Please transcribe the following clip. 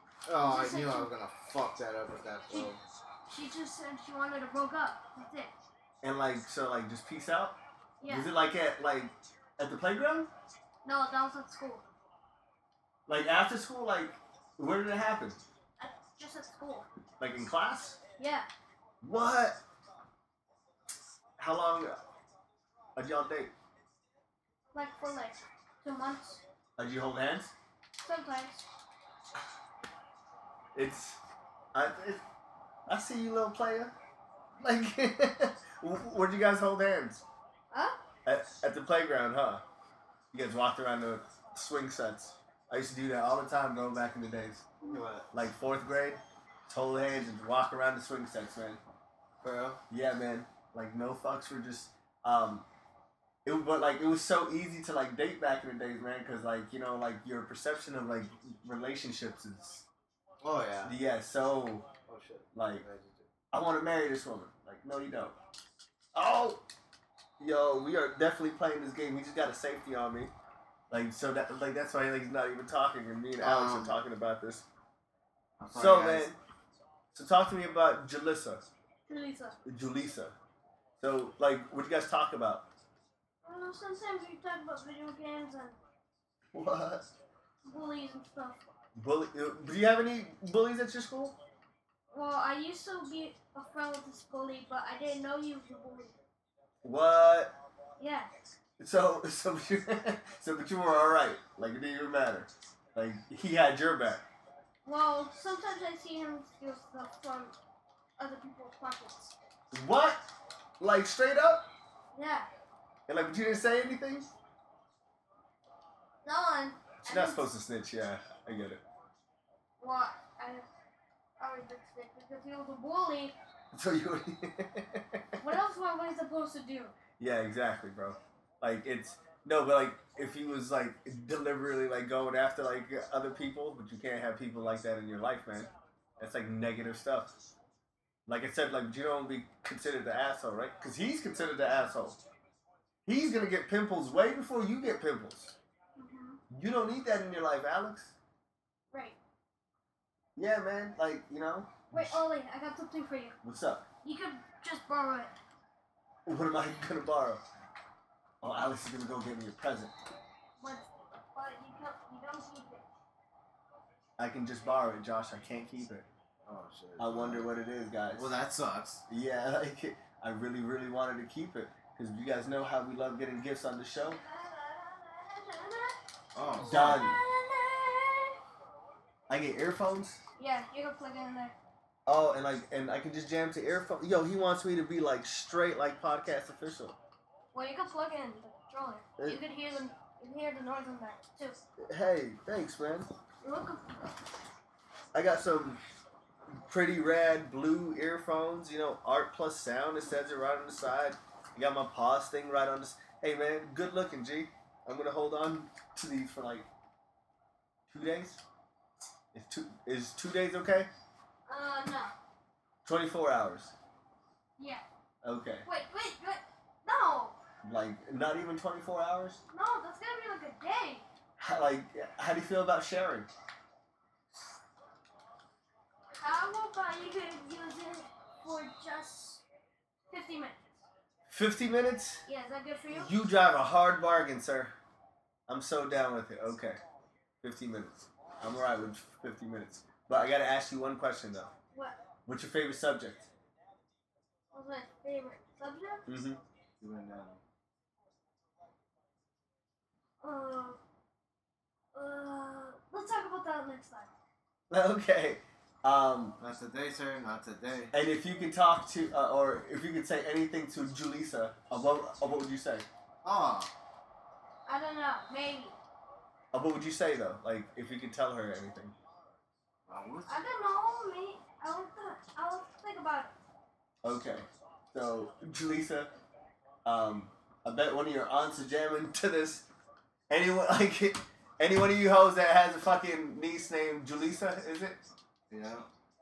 Oh, She I said knew I she- was gonna fuck that up with that She, flow. Oh. she just said she wanted to broke up. That's it. And like, so like, just peace out. Yeah. Was it like at like at the playground? No, that was at school. Like after school? Like, where did it happen? At, just at school. Like in class? Yeah. What? How long? Did y'all date? Like for like two months. Did you hold hands? Sometimes. It's, I, it, I see you, little player. Like, wh- where'd you guys hold hands? Huh? At, at the playground, huh? You guys walked around the swing sets. I used to do that all the time going back in the days. What? Like fourth grade, just hold hands and walk around the swing sets, man. Bro? Yeah, man. Like no fucks were just um it but like it was so easy to like date back in the days, man, cuz like, you know, like your perception of like relationships is Oh, yeah. yeah, so Oh, shit. like I want to marry this woman. Like, no, you don't. Oh, yo, we are definitely playing this game. We just got a safety on me. Like, so that, like, that's why like, he's not even talking, and me and Alex Um, are talking about this. I'm sorry, So, guys. man, so talk to me about Julissa. Lisa. Julissa. So, like, what you guys talk about? I don't know, sometimes we talk about video games and What? bullies and stuff. Bully? uh, Do you have any bullies at your school? Well, I used to be a friend with this bully, but I didn't know he was a bully. What? Yeah. So, so, but you, so, but you were all right. Like, it didn't even matter. Like, he had your back. Well, sometimes I see him steal stuff from other people's pockets. What? Like, straight up? Yeah. And like, but you didn't say anything. No one. She's not supposed to snitch. Yeah, I get it. Well, I, I was sick because he was a bully. So you. What else am I supposed to do? yeah, exactly, bro. Like it's no, but like if he was like deliberately like going after like other people, but you can't have people like that in your life, man. That's like negative stuff. Like I said, like you don't be considered the asshole, right? Because he's considered the asshole. He's gonna get pimples way before you get pimples. hmm You don't need that in your life, Alex. Right. Yeah, man. Like you know, Wait, oh. Ollie, I got something for you. what's up? You could just borrow it. What am I gonna borrow? Oh, Alex is gonna go get me a present. But, but you, can't, you don't need it. I can just borrow it, Josh. I can't keep it. Oh, shit. I wonder what it is, guys. Well, that sucks. yeah, like I really, really wanted to keep it because you guys know how we love getting gifts on the show. Oh, Done. I get earphones. Yeah, you can plug it in there. Oh, and like, and I can just jam to earphones. Yo, he wants me to be like straight, like podcast official. Well, you can plug in the controller. You could hear them. You can hear the noise on that too. Hey, thanks, man. Look, I got some pretty rad blue earphones, you know, art plus sound. It says it right on the side. I got my pause thing right on this. Hey, man, good looking, G. I'm gonna hold on to these for like two days. Is two is two days okay? uh, no. Twenty four hours. Yeah. Okay. Wait, wait, wait. No, Like not even twenty four hours. no. That's gonna be like a day. How, like how do you feel about sharing? How about you could use it for just fifty minutes? Fifty minutes. Yeah, is that good for you? You drive a hard bargain, sir. I'm so down with it. Okay. 50 minutes. I'm alright with 50 minutes. But I gotta ask you one question, though. What What's your favorite subject? was my favorite subject? Mm-hmm. Doing that. Uh, uh, let's talk about that next time. Okay. Um, Not today, sir. Not today. and if you can talk to, uh, or if you could say anything to Julissa, uh, what, uh, what would you say? Oh, I don't know. Maybe. Uh, what would you say, though? Like, if you could tell her anything. I don't know. Maybe. I'll, th- I'll think about it. Okay. So, Julissa, um, I bet one of your aunts are jamming to this. Anyone, like, any one of you hoes that has a fucking niece named Julissa, is it? yeah.